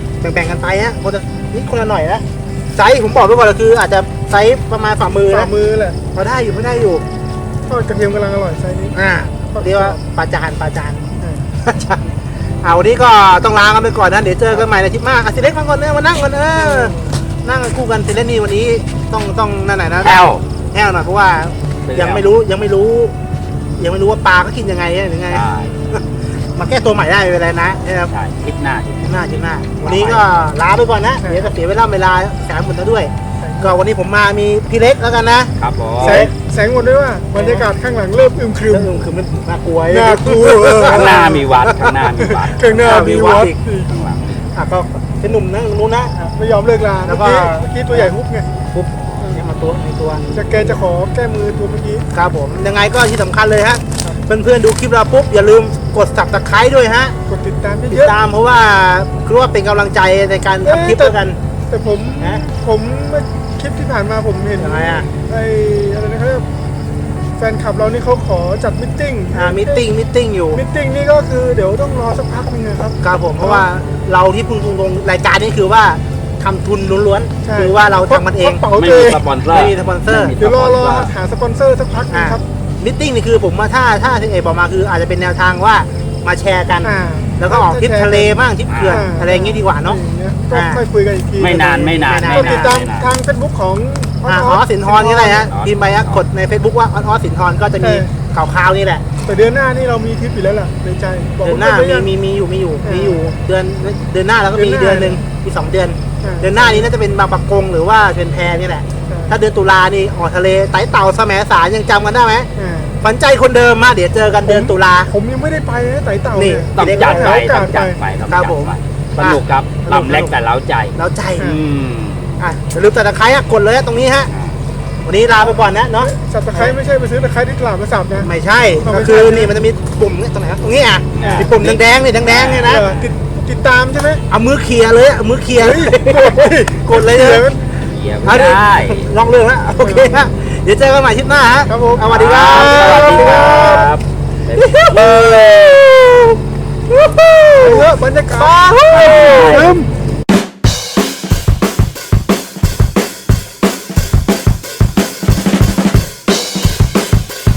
แบ่งๆกันไปฮะคนละนิดคนละหน่อยนะไซส์ผมบอกไว้ก่อนเลยคืออาจจะ ไซส์ประมาณฝ่ามือฝ่านะมือแหละพอได้อยู่พอได้อยู่ ทอดกระเทียมกำลังอร่อยไซส์นี้ อ่าเรียกว่าปลาจานปลาจานอ่าปลาจานเอาวันนี้ก็ต้องลากันไปก่อนนะเดี๋ยวเจอกันใหม่ในทริปหน้าอะสิเล็กมาก่อนเนอะมานั่งก่อนเออนั่งกันคู่กันสิเล็กนี่วันนี้ต้องต้องนั่นไหนนะแอล แห้วหน่อยเพราะว่ายังไม่รู้ยังไม่รู้ ยังไม่รู้ว่าปลาก็กินยังไงเนี่ยหรือไงใช่มาแก้ตัวใหม่ได้ไม่เป็นไรนะนะครับใช่คิดหน้าคิดชิ้นหน้าชิ้นหน้าวันนี้ก็ลาไปก่อนนะเดี๋ยวจะเสียเวลาเวลาแสงหมดแล้วด้วย ก็วันนี้ผมมามีพี่เล็กแล้วกันนะ ครับผมแสงแสงหมดด้วยว่าบรรยากาศข้างหลังเริ่มอึมครึมเรื่องคือมันน่ากลัวน่ากลัวเออข้างหน้ามีวัดข้างหน้ามีวัดข้างหน้ามีวัดอีกข้างหลังอะก็เป็นหนุ่มนั่งนู้นนะอะไม่ยอมเลิกลาแล้เมื่วอก็กี้เมื่อกี้ตัวใหญ่ฮุบไงปุ๊บเนี่ยมาตัวในตัวจะแกจะขอแก้มือตัวเมื่อกี้ครับผมยังไงก็ที่สำคัญเลยฮะเพื่อนๆดูคลิปเราปุ๊บอย่าลืมกด subscribe ด้วยฮะกดติดตามติดเยอะตามเพราะว่าคือว่าเป็นกำลังใจในการทำคลิปด้วยกันๆแต่ผมนะผมเมื่อค ลิปที่ผ่านมาผมเห็นยังไงอะไอ้อะไรนะครับแฟนคลับเรานี่เขาขอจัดมิทติ้งอ่ามิทติ้งมิทติ้งอยู่มิทติ้งนี่ก็คือเดี๋ยวต้องรอสักพักนึงนะครับครับผมเพราะว่าเราที่พุ่งตรงๆรายการนี้คือว่าทำทุนล้วนใช่ๆคือว่าเราทำมันเองเป๋าไม่ตัวมีเองสปอนเซอร์ไม่มีสปอนเซอร์ไม่มีเดี๋ยวรอรอสปนเซหาสปอนเซอร์สักพักนึงครับมิทติ้งนี่คือผมว่าถ้าถ้าที่เอกบอกมาคืออาจจะเป็นแนวทางว่ามาแชร์กันอ่า แล้วก็ออกทริปทะเลบ้างทริปเขื่อนอะไรอย่างงี้ดีกว่าเนาะอย่งงี้ยก็อ่าค่อยคุยกันอีกทีไม่นานไม่นานไม่ก็นานติดตามไม่นานทางเฟซบุ๊กของอ่าอ๋อสินทรนี่อะไรฮะพิมพ์ไปฮะกดใน Facebook ว่าออสสินทรก็จะมีข่าวคราวนี่แหละ แต่เดือนหน้านี่เรามีทริปอยู่แล้วล่ะในใจบอกเดือนหน้าเพื่มีๆไว้ยังมีมีอยู่มีอยู่อ่ามีมีอยู่เดือนเดือนหน้าแล้วก็มีเดืเดืออนนหหน้านึ่งมีสองเดือนอ่าเดือนหน้านี้น่าจะเป็นบางปะกงหรือว่าเป็นแพรนี่แหละ ถ้าเดือนตุลานี่ออกทะเลไต่เต่าแสมสารยังจำกันได้ไหม อ่าฝันใจคนเดิมมาเดี๋ยวเจอกันเดือนตุลา ผมยังไม่ได้ไปนะไต่เต่านี่ เนี่ยต้องจัดไปเดี๋ยวต้องจัดไปต้องครัจับดผมไปสนุกครับสนุก ลำเล็กแต่เล้าใจแล้วใจอืมอะอย่าลืมตัดตะไคร้อะกดเลยอะตรงนี้ฮะ วันนี้ลาไปก่อนนะเนาะสับตะไคร้ไม่ใช่ไปซื้อตะไคร้ที่ตลาดมาสับนะ ไม่ใช่เอาไม่ก็คือใช่นี่มันจะมีปุ่มเนี่ยตรงไหนครับตรงนี้อะอ่ามีปุ่มแดงๆนี่แดงๆเนี่ยนะ เออติดติดตามใช่ไหมเอามือเคลียร์เลยเอามือเคลียร์เฮ้ยกดดิกดเลยเดี๋เลยวยเกียร์เอาไม่ดิได้ ลองเรื่องฮะโอเคฮะ เดี๋ยวเจอกันใหม่ทริปหน้าฮะครับผมสวัสดีครับสวัสดีครับเออบรรยากาศปลาลืม